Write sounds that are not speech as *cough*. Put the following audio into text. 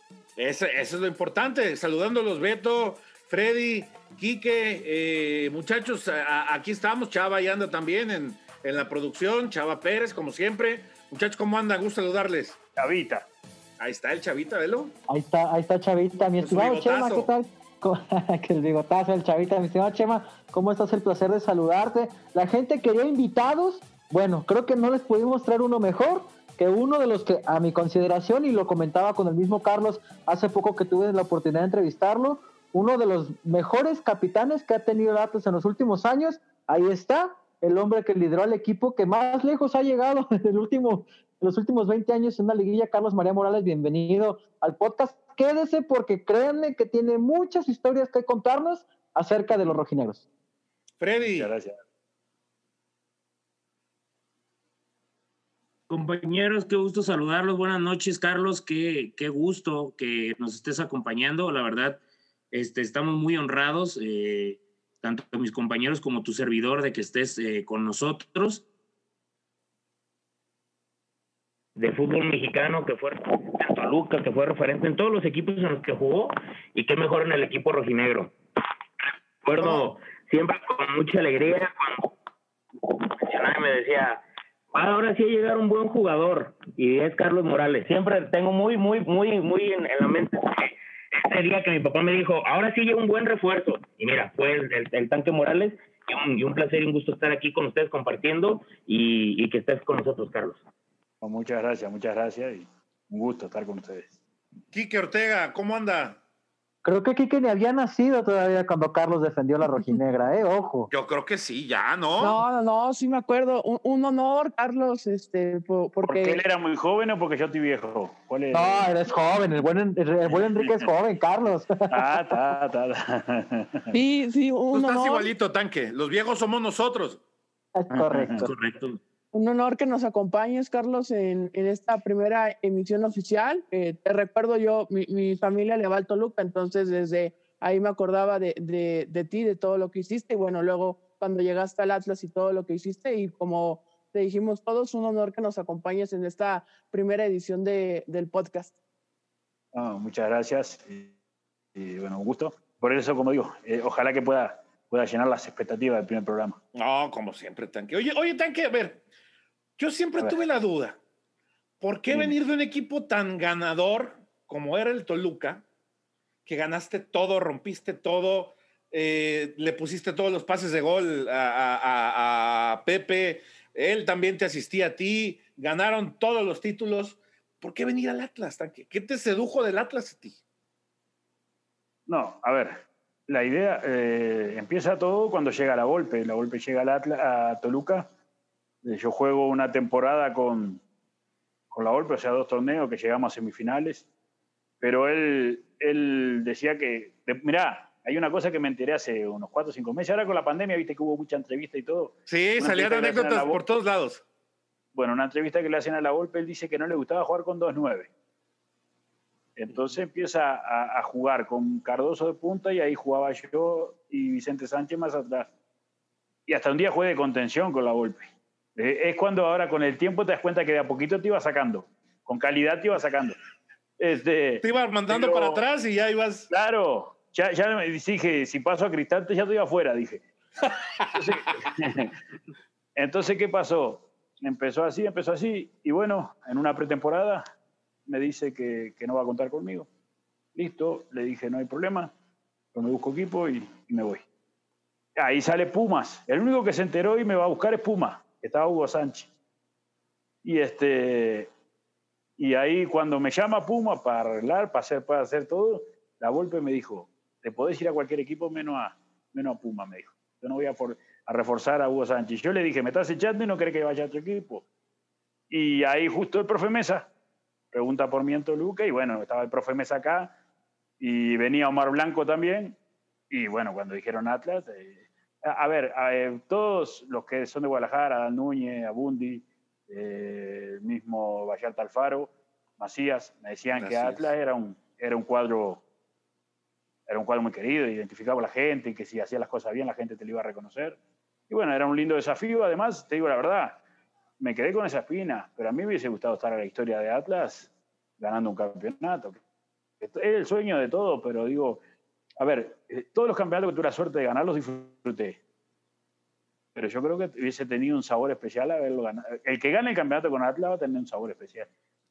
Eso, eso es lo importante, saludándolos Beto, Freddy, Quique, eh, muchachos, aquí estamos, Chava y anda también en, en, la producción, Chava Pérez, como siempre. Muchachos, ¿cómo anda? Gusto saludarles. Chavita. Ahí está el Chavita, velo. Ahí está, ahí está Chavita, mi estimado Chema, ¿qué tal? *laughs* que el bigotazo, el Chavita, mi estimado Chema, ¿cómo estás? El placer de saludarte. La gente quería invitados, bueno, creo que no les pudimos traer uno mejor que uno de los que a mi consideración, y lo comentaba con el mismo Carlos hace poco que tuve la oportunidad de entrevistarlo, uno de los mejores capitanes que ha tenido Atlas en los últimos años. Ahí está, el hombre que lideró al equipo que más lejos ha llegado *laughs* en, el último, en los últimos 20 años en una liguilla. Carlos María Morales, bienvenido al podcast. Quédese porque créanme que tiene muchas historias que contarnos acerca de los rojinegros. Freddy. Muchas gracias. Compañeros, qué gusto saludarlos. Buenas noches, Carlos. Qué, qué gusto que nos estés acompañando. La verdad, este, estamos muy honrados, eh, tanto mis compañeros como tu servidor, de que estés eh, con nosotros. De fútbol mexicano, que fue en Toluca, que fue referente en todos los equipos en los que jugó, y qué mejor en el equipo rojinegro. Recuerdo siempre con mucha alegría cuando me decía, ahora sí ha llegado un buen jugador, y es Carlos Morales. Siempre tengo muy, muy, muy, muy en, en la mente ese día que mi papá me dijo, ahora sí llega un buen refuerzo. Y mira, fue el, tanque Morales y un, placer y un gusto estar aquí con ustedes compartiendo y, que estés con nosotros, Carlos. muchas gracias, muchas gracias y un gusto estar con ustedes. Quique Ortega, ¿cómo anda? Creo que Kike ni había nacido todavía cuando Carlos defendió la rojinegra, ¿eh? Ojo. Yo creo que sí, ya, ¿no? No, no, no, sí me acuerdo. Un, honor, Carlos, este, porque... ¿Porque él era muy joven o porque yo estoy viejo? ¿Cuál es? No, eres joven, el buen, el buen Enrique es joven, Carlos. *laughs* Ah, está, está. Sí, sí, un Tú estás igualito, Tanque. Los viejos somos nosotros. Es correcto. correcto un honor que nos acompañes, Carlos, en, en esta primera emisión oficial. Eh, te recuerdo yo, mi, mi, familia le va al Toluca, entonces desde ahí me acordaba de, de, de, ti, de todo lo que hiciste. Y bueno, luego cuando llegaste al Atlas y todo lo que hiciste, y como te dijimos todos, un honor que nos acompañes en esta primera edición de, del podcast. muchas gracias. Y, bueno, un gusto. Por eso, como digo, eh, ojalá que pueda pueda llenar las expectativas del primer programa. No, como siempre, Tanque. Oye, oye, Tanque, a ver, yo siempre tuve la duda, ¿por qué venir de un equipo tan ganador como era el Toluca que ganaste todo, rompiste todo, eh, le pusiste todos los pases de gol a, Pepe, él también te asistía a ti, ganaron todos los títulos. ¿Por qué venir al Atlas? ¿Qué te sedujo del Atlas a ti? No, a ver, la idea eh, empieza todo cuando llega la golpe. La golpe llega a Toluca. Eh, yo juego una temporada con, con la golpe, o sea, dos torneos que llegamos a semifinales. Pero él, él decía que, mirá, hay una cosa que me enteré hace unos cuatro o cinco meses. Ahora con la pandemia, viste que hubo mucha entrevista y todo. Sí, salían anécdotas por todos lados. Bueno, una entrevista que le hacen a la golpe, él dice que no le gustaba jugar con 2-9 entonces empieza a, jugar con Cardoso de punta y ahí jugaba yo y Vicente Sánchez más atrás. Y hasta un día jugué de contención con la golpe. Eh, es cuando ahora con el tiempo te das cuenta que de a poquito te iba sacando. Con calidad te iba sacando. Este, te ibas mandando para atrás y ya ibas. Claro, ya, ya me dije, si paso a Cristante ya estoy afuera, dije. entonces, *laughs* ¿qué pasó? Empezó así, empezó así, y bueno, en una pretemporada me dice que, no va a contar conmigo. Listo, le dije, no hay problema, yo me busco equipo y, me voy. Ahí sale Pumas. El único que se enteró y me va a buscar es Puma, que estaba Hugo Sánchez. Y, este, y ahí cuando me llama Puma para arreglar, para hacer, para hacer todo, la golpe me dijo, te podés ir a cualquier equipo menos a, menos a Puma, me dijo. Yo no voy a, a reforzar a Hugo Sánchez. Yo le dije, me estás echando y no querés que vaya a tu equipo. Y ahí justo el profe Mesa pregunta por mi en y bueno, estaba el profe Mesa acá y venía Omar Blanco también y bueno, cuando dijeron Atlas, eh, a, ver, eh, todos los que son de Guadalajara, Dan Núñez, Abundi, eh, mismo Vallarta Alfaro, Macías, me decían que Atlas era un, era un cuadro era un cuadro muy querido, identificaba a la gente y que si hacía las cosas bien la gente te lo iba a reconocer. Y bueno, era un lindo desafío, además, te digo la verdad, me quedé con esa espina, pero a mí me hubiese gustado estar en la historia de Atlas ganando un campeonato. Es el sueño de todo, pero digo, a ver, eh, todos los campeonatos que tuve la suerte de ganar los disfruté. Pero yo creo que hubiese tenido un sabor especial haberlo ganado. El que gane el campeonato con Atlas va a tener un sabor especial.